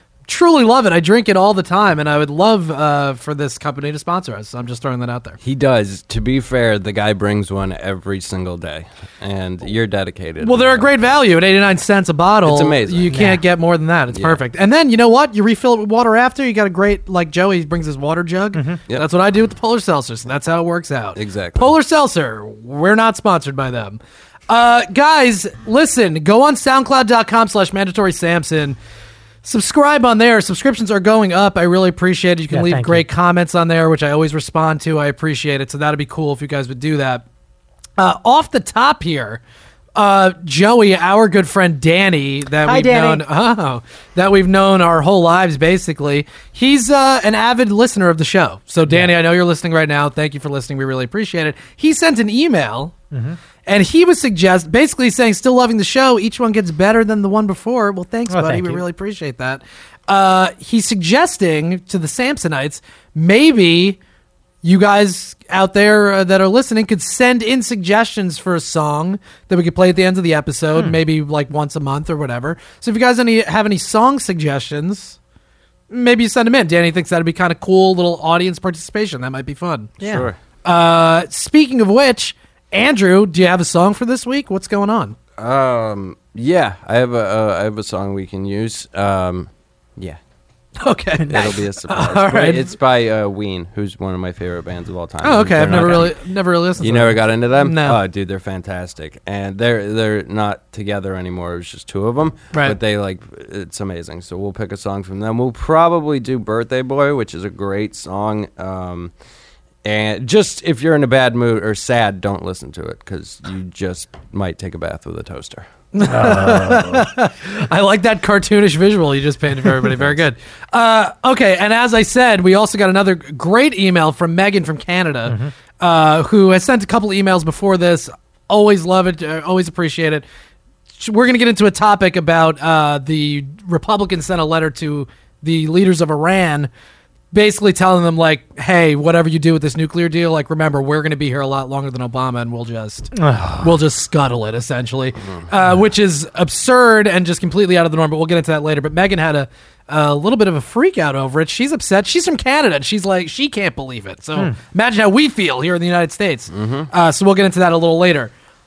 truly love it. I drink it all the time, and I would love uh, for this company to sponsor us. I'm just throwing that out there. He does. To be fair, the guy brings one every single day, and you're dedicated. Well, they're a great value at 89 cents a bottle. It's amazing. You can't get more than that. It's perfect. And then, you know what? You refill it with water after. You got a great, like Joey brings his water jug. Mm-hmm. Yep. That's what I do with the Polar Seltzer. So that's how it works out. Exactly. Polar Seltzer. We're not sponsored by them. Uh, guys, listen, go on soundcloud.com slash mandatory Samson. Subscribe on there. Subscriptions are going up. I really appreciate it. You can Yeah, leave thank great you. comments on there, which I always respond to. I appreciate it. So that'd be cool if you guys would do that. Uh, off the top here, uh, Joey, our good friend Danny, that Hi, we've Danny. known, oh, that we've known our whole lives basically. He's uh, an avid listener of the show. So, Danny, I know you're listening right now. Thank you for listening. We really appreciate it. He sent an email. Mm-hmm. And he was suggest basically saying, "Still loving the show. Each one gets better than the one before." Well, thanks, Oh, buddy. thank we you. really appreciate that. Uh, he's suggesting to the Samsonites, maybe you guys out there uh, that are listening could send in suggestions for a song that we could play at the end of the episode, Hmm. maybe like once a month or whatever. So if you guys any have any song suggestions, maybe you send them in. Danny thinks that'd be kind of cool, little audience participation. That might be fun. Yeah. Sure. Uh, speaking of which, Andrew, do you have a song for this week? What's going on? Um, yeah, I have a uh, I have a song we can use. Um, yeah, Okay. it'll be a surprise. All But right. It's by uh, Ween, who's one of my favorite bands of all time. Oh, okay. They're I've never not- really, never really listened. You to never it. got into them? No. Oh, dude, they're fantastic, and they're they're not together anymore. It was just two of them, Right. But they like it's amazing. So we'll pick a song from them. We'll probably do "Birthday Boy," which is a great song. Um, and just if you're in a bad mood or sad, don't listen to it because you just might take a bath with a toaster. I like that cartoonish visual you just painted for everybody. Very good. Uh, okay, and as I said, we also got another great email from Megan from Canada, uh, who has sent a couple emails before this. Always love it. uh, Always appreciate it. Sh- We're going to get into a topic about uh, the Republicans sent a letter to the leaders of Iran. Basically telling them like, "Hey, whatever you do with this nuclear deal, like remember we're going to be here a lot longer than Obama, and we'll just we'll just scuttle it essentially, uh, which is absurd and just completely out of the norm. But we'll get into that later. But Megan had a, a little bit of a freak out over it. She's upset. She's from Canada. And she's like, she can't believe it. So imagine how we feel here in the United States. Uh, so we'll get into that a little later.